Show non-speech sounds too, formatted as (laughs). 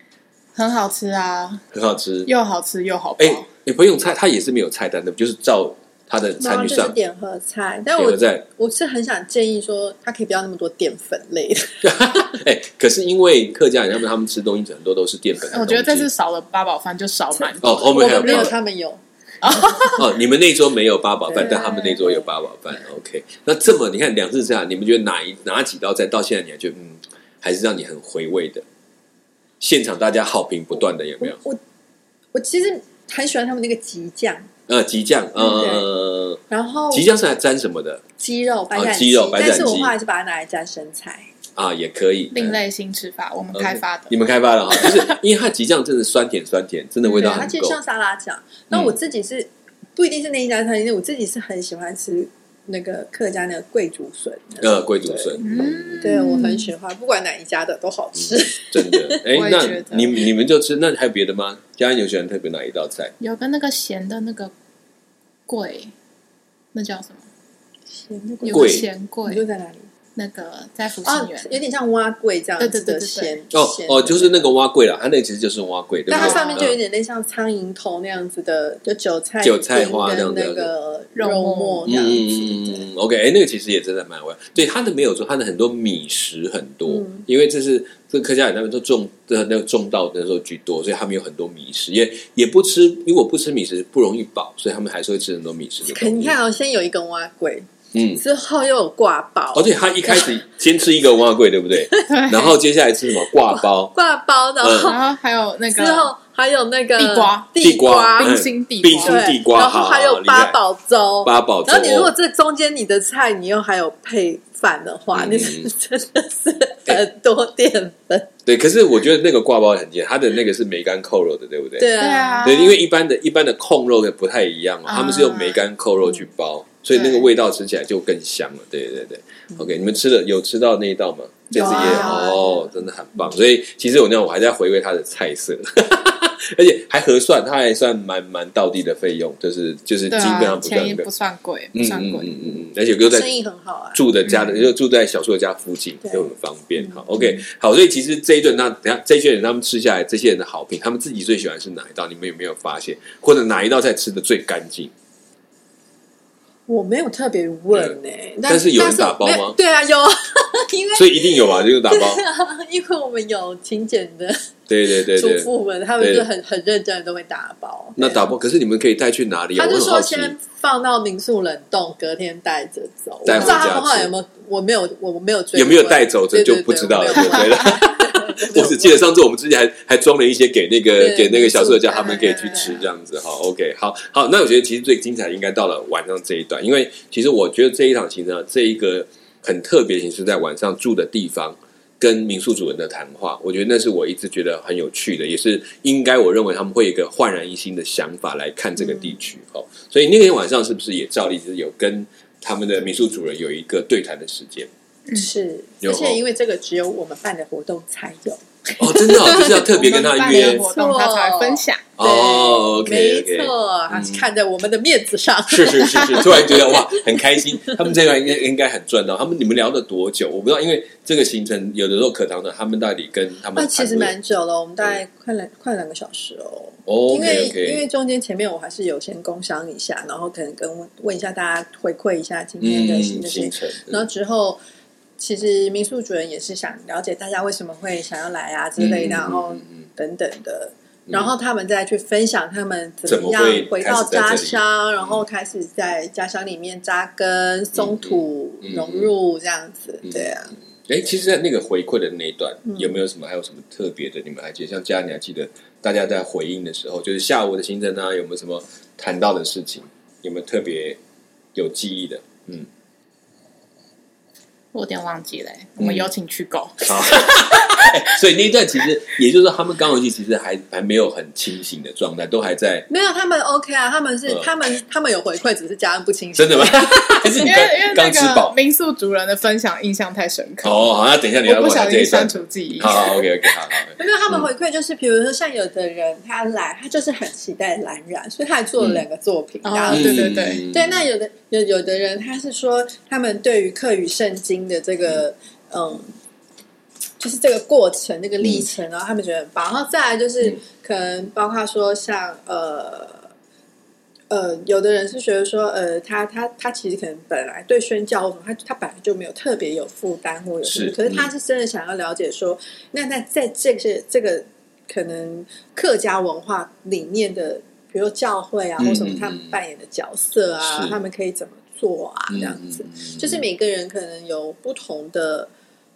很好吃啊，很好吃。又好吃又好饱。哎、你不用菜，它也是没有菜单的，就是照它的然餐后具就是上点合菜，但有哎我的在。我是很想建议说，他可以不要那么多淀粉类 (laughs) 的。哎、可是因为客家人他们他们吃东西很多都是淀粉的哦我觉得这东西次少了八宝饭就少蛮多。哦，后我面还有们没八有，宝他们有。哦，你们那桌没有八宝饭，对但他们那桌有八宝饭。OK，那这么你看两次这样，你们觉得哪一哪几道菜到现在你还觉得嗯，还是让你很回味的？现场大家好评不断的有哦没有？我我我其实很喜欢他们那个吉酱，呃，吉酱，呃，然后吉姜是还沾什么的鸡肉白哦斩鸡肉白但斩是我鸡后来是把它拿来沾生菜，啊？也可以。另类新吃法，我们嗯开发的。你们开发了哈，就是因为它吉酱真的酸甜酸甜，真的味嗯对，道它很其实够。嗯像沙拉酱。那我自己是不一定是那一家餐厅，我自己是很喜欢吃那个客家那个贵竹笋的，呃，贵族笋嗯，对我很喜欢，不管哪一家的都好吃。真 (laughs) 的，哎我，也觉得那你你们就吃，那还有别的吗？家人有喜欢特别哪一道菜？有个那个咸的那个桂，那叫什么？咸的有桂个咸 (laughs) 你桂，就在哪里？那个在福嗯哦清园，，有点像蛙桂这样对子对对的对咸哦咸哦，的就是那个蛙桂啦，它那个其实就是蛙桂，对但不它对？上面就有嗯点类像苍蝇头那样子的，就韭菜韭菜花丁跟那样那子啊个肉末末嗯这样嗯子。嗯嗯，OK，哎，那个其实也真的蛮好玩。对，它的没有错，它的很多米食很多嗯，因为这是这个客家人他们都种的那个种稻的时候居多，所以他们有很多米食，也也不吃，因为我不吃米食不容易饱，所以他们还是会吃很多米食。可你看，哦，先有一根蛙桂，嗯，哦之后又有挂包而，且他一开始先吃一个蛙桂，对不对？对，然后接下来吃什么挂包、挂包，然嗯后然后还有那之个后还有那个地瓜地地瓜冰心地嗯冰瓜心，地瓜，对然后还有八宝粥。八宝粥。然后你如果这中间你的菜你又还有配饭的话，嗯你是真的是很多淀粉。对，可是我觉得那个挂包很简单，它的那个是梅干扣肉的，对不对？对对啊，啊，对，因为一般的一般的控肉的不太一样嘛，啊他们是用梅干扣肉去包，所以那个味道吃起来就更香了。对对对，OK，你们吃了有吃到那一道吗？这次也有啊哦，真的很棒。所以其实我那我还在回味它的菜色。而且还合算，它还算蛮蛮到地的费用，就是就是对金非啊，常不钱断也的不，算贵，不嗯算嗯嗯贵。嗯嗯，而且又在生意很好啊。住的家的，嗯就住在小树的家附近，对嗯就很方便。好，OK，好，所以其实这一顿，那等下这些人他们吃下来，这些人的好评，他们自己最喜欢是哪一道？你们有没有发现，或者哪一道菜吃的最干净？我没有特别问呢，但是有人但打包吗没有对啊，有，因为所以一定有啊，就是打 (laughs) 包。因为我们有勤俭的对对对主对，妇们，他们就是很很认真的都会打包。那对啊打包，可是你们可以带去哪里啊？他我就很好说奇。先放到民宿冷冻，隔天带着走。我带不回知家道他们后来吃有没有，我没有，我没有追有问没有带走，这对对就不知道了，对 (laughs) 对我不没有对？我只记得上次我们之前还还装了一些给那个对给那个小社家对他们可以去吃这样子哈。OK，好好，那我觉得其实最精彩应该到了晚上这一段，因为其实我觉得这一场行程啊这一个很特别的形式，在晚上住的地方。跟民宿主人的谈话，我觉得那是我一直觉得很有趣的，也是应该我认为他们会有一个焕然一新的想法来看这个地区、哦。所以那天晚上是不是也照例是有跟他们的民宿主人有一个对谈的时 (laughs) 间？是，有而且因为这个只有我们办的活动才有，哦，真的、哦、就是要特别跟 (laughs) 他我约们办的活动，他才会分享。哦对，OK 没 OK，错，还是看在我们的面子上。嗯是是是是，突然觉得哇，很开心。 (laughs) 他们这段应该应该很赚到。他们你们聊了多久？我不知道，因为这个行程有的时候可堂的，他们到底跟他们 (laughs) 那啊其实谈论蛮久了，我们大概快两快两个小时哦。哦因为 OK 因为 OK，中间前面我还是有先工商一下，然后可能跟问问一下大家回馈一下今天的新嗯，的行行程，然后之后，其实民宿主人也是想了解大家为什么会想要来啊之类嗯的，然后嗯嗯嗯等等的。然后他们再去分享他们怎怎么样么会回开到始在这里家乡，然后开始在家乡里面扎根、松土、嗯嗯融入这样子嗯。对啊，哎，其实，在那个回馈的那一段，嗯有没有什么还有什么特别的？你们还记得？像佳，你还记得大家在回应的时候，就是下午的行程啊，有没有什么谈到的事情？有没有特别有记忆的？嗯，我有点忘记了，我嗯们有请去狗， (laughs) 好，啊哎所以那一段其实，也就是说，他们刚回去，其实还还没有很清醒的状态，都还在没有他们 OK 啊，他们是嗯他们他们有回馈，只是家人不清晰。真的吗？ (laughs) 还是因你为刚因为那刚吃个饱？民宿主人的分享印象太深刻，哦，好，那等一下你要我不问他小这心一段删。除记忆好。好，OK OK，好好。没有，他嗯们回馈就是，比如说像有的人他来，他就是很期待蓝染，所以他还做了两个作品，嗯然啊后对对对嗯对，那有的有有的人他是说，他们对于课与圣经的这个嗯，就是这个过程、那个历程，然后他们觉得很棒。然后再来就是、嗯可能包括说像呃呃，有的人是觉得说呃，他他他其实可能本来对宣教或什么，他他本来就没有特别有负担或有什么，是嗯可是他是真的想要了解说，那那在这个这个可能客家文化里面的，比如说教会啊，嗯或什么嗯他们嗯扮演的角色啊是，嗯他们可以怎么做啊，这样子，就是每个人可能有不同的。